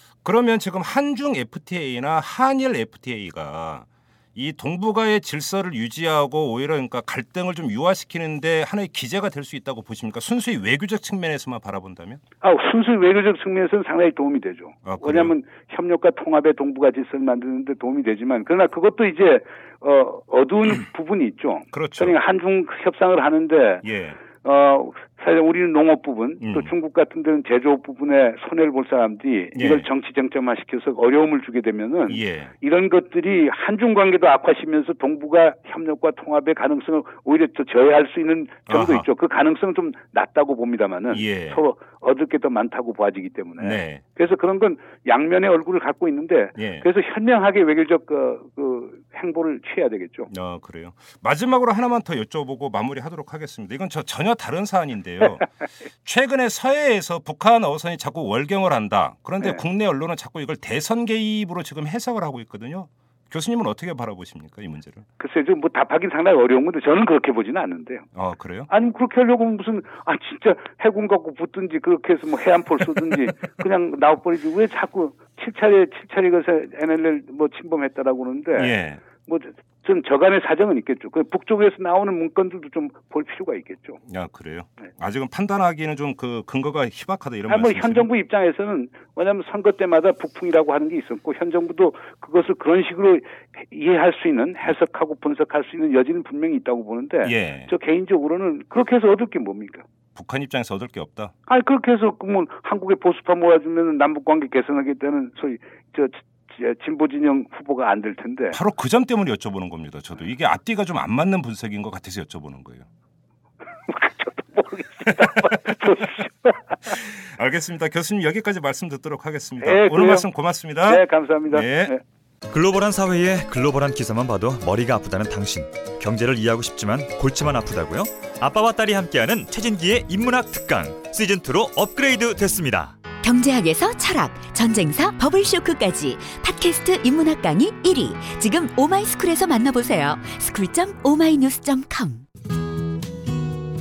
그러면 지금 한중 FTA나 한일 FTA가 이 동북아의 질서를 유지하고 오히려 그러니까 갈등을 좀 유화시키는데 하나의 기재가 될 수 있다고 보십니까? 순수히 외교적 측면에서만 바라본다면? 아 순수 외교적 측면에서는 상당히 도움이 되죠. 아, 그래요? 왜냐하면 협력과 통합의 동북아 질서를 만드는데 도움이 되지만 그러나 그것도 이제 어, 어두운 부분이 있죠. 그렇죠. 그러니까 한중 협상을 하는데 예. 어, 어, 사실 우리는 농업 부분, 음. 또 중국 같은 데는 제조업 부분에 손해를 볼 사람들이 예. 이걸 정치쟁점화 시켜서 어려움을 주게 되면은 예. 이런 것들이 한중 관계도 악화시면서 동북아 협력과 통합의 가능성을 오히려 더 저해할 수 있는 점도 아하. 있죠. 그 가능성은 좀 낮다고 봅니다만은 예. 서로 얻을 게 더 많다고 봐지기 때문에 네. 그래서 그런 건 양면의 얼굴을 갖고 있는데 예. 그래서 현명하게 외교적 그, 그 행보를 취해야 되겠죠. 아, 그래요. 마지막으로 하나만 더 여쭤보고 마무리하도록 하겠습니다. 이건 저 전혀 다른 사안인데요. 최근에 서해에서 북한 어선이 자꾸 월경을 한다. 그런데 네. 국내 언론은 자꾸 이걸 대선 개입으로 지금 해석을 하고 있거든요. 교수님은 어떻게 바라보십니까 이 문제를? 글쎄요, 좀뭐 답하긴 상당히 어려운 건데 저는 그렇게 보지는 않는데요. 아 그래요? 아니 그렇게 하려고 하면 무슨 아 진짜 해군 갖고 붙든지 그렇게 해서 뭐 해안포를 쏘든지 그냥 나와버리지 왜 자꾸 7차례 7차례 것에 NLL 뭐 침범했다라고 그러는데 예. 뭐 좀 저간의 사정은 있겠죠. 그 북쪽에서 나오는 문건들도 좀 볼 필요가 있겠죠. 아 그래요. 네. 아직은 판단하기에는 좀 그 근거가 희박하다 이런 아니, 뭐 말씀이시죠? 현 정부 입장에서는 왜냐하면 선거 때마다 북풍이라고 하는 게 있었고 현 정부도 그것을 그런 식으로 이해할 수 있는 해석하고 분석할 수 있는 여지는 분명히 있다고 보는데 예. 저 개인적으로는 그렇게 해서 얻을 게 뭡니까? 북한 입장에서 얻을 게 없다. 아니 그렇게 해서 그러면 한국의 보수파 모아주면 남북 관계 개선하겠다는 소위 저 지- 지- 진보 진영 후보가 안 될 텐데 바로 그 점 때문에 여쭤보는 겁니다. 저도 이게 앞뒤가 좀 안 맞는 분석인 것 같아서 여쭤보는 거예요. 알겠습니다. 교수님 여기까지 말씀 듣도록 하겠습니다. 예, 오늘 그래요. 말씀 고맙습니다. 네 감사합니다. 네. 네. 글로벌한 사회에 글로벌한 기사만 봐도 머리가 아프다는 당신. 경제를 이해하고 싶지만 골치만 아프다고요? 아빠와 딸이 함께하는 최진기의 인문학 특강 시즌 2로 업그레이드 됐습니다. 경제학에서 철학, 전쟁사, 버블쇼크까지 팟캐스트 인문학 강의 1위. 지금 오마이스쿨에서 만나보세요. school.oma이뉴스.com